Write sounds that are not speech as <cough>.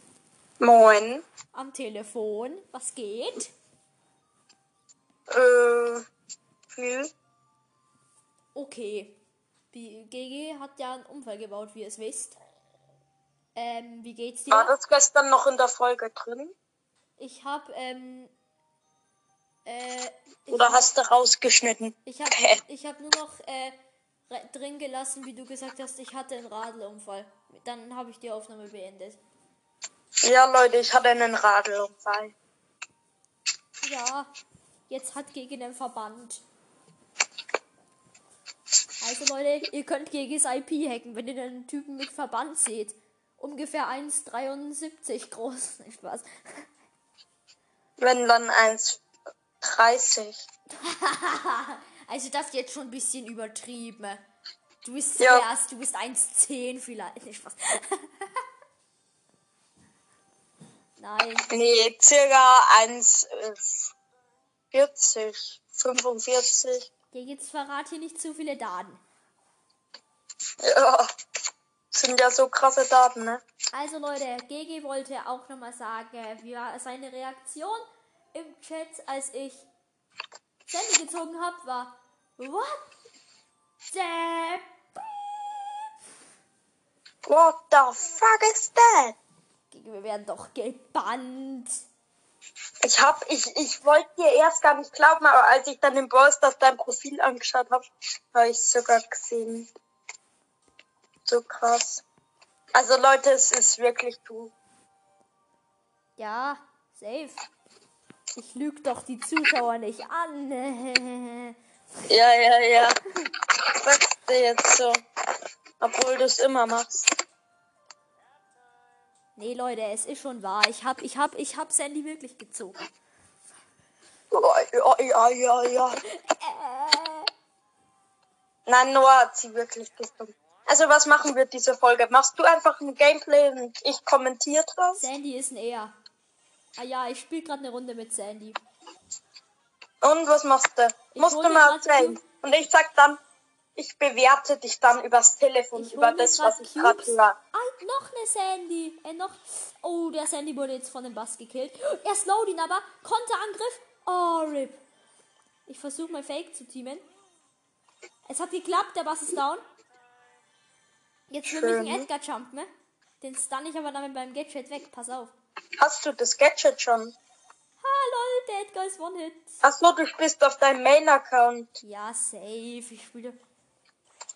Moin. am Telefon. Was geht? Äh, viel. Okay. Wie- GG hat ja einen Unfall gebaut, wie ihr es wisst. Ähm, wie geht's dir? War das gestern noch in der Folge drin? Ich hab, ähm, äh, Oder hast du rausgeschnitten? ich hab, Okay. ich hab nur noch, äh, re- drin gelassen, wie du gesagt hast, ich hatte einen Radlunfall. Dann habe ich die Aufnahme beendet. Ja, Leute, ich hatte einen Radlunfall. Ja, jetzt hat gegen den Verband. Also Leute, ihr könnt Gegis IP hacken, wenn ihr den Typen mit Verband seht. Ungefähr 1,73 groß. <laughs> Nein, Spaß. Wenn dann 1,30. Also das ist jetzt schon ein bisschen übertrieben. Du bist Ja. erst, du bist 1,10 vielleicht. Nein, Spaß. <laughs> Nein, Nee, circa äh, 1,40. 45. Gegis verrat hier nicht zu viele Daten. Ja. Sind ja so krasse Daten, ne? Also Leute, GG wollte auch nochmal sagen, äh, wie war seine Reaktion im Chat, als ich Sandy gezogen habe, war What the What the fuck is that? Gigi, wir werden doch gebannt. Ich hab, ich, ich wollte dir erst gar nicht glauben, aber als ich dann den Boys auf dein Profil angeschaut habe, habe ich sogar gesehen. So krass. Also Leute, es ist wirklich du. Ja, safe. Ich lüge doch die Zuschauer nicht an. Ja, ja, <laughs> ja. Sagst du jetzt so. Obwohl du es immer machst. <laughs> Nee, Leute, es ist schon wahr. Ich hab, ich hab, ich hab Sandy wirklich gezogen. Oh, ja, ja, ja, ja. Nein, Noah hat sie wirklich gesungen. Also was machen wir diese Folge? Machst du einfach ein Gameplay und ich kommentiere drauf? Sandy ist ein Er. Ah ja, ich spiele gerade eine Runde mit Sandy. Und was machst du? Ich Musst hol du mir mal grad erzählen. Cubes. Und ich sag dann, ich bewerte dich dann übers Telefon, Ich über hol mir das, grad was ich gerade Cubes. höre. Ah, noch eine Sandy. Äh, noch. Oh, der Sandy wurde jetzt von dem Bass gekillt. Er slowed ihn aber. Konterangriff. Oh, RIP. Ich versuche mal Fake zu teamen. Es hat geklappt, der Bass ist down. Jetzt will Schön. mich ein Edgar Jump, ne? Den stun ich aber damit beim Gadget weg. Pass auf. Hast du das Gadget schon? Ah, lol, der Edgar ist One-Hit. Ach so, du spielst auf deinem Main-Account. Ja, safe. Ich spiele.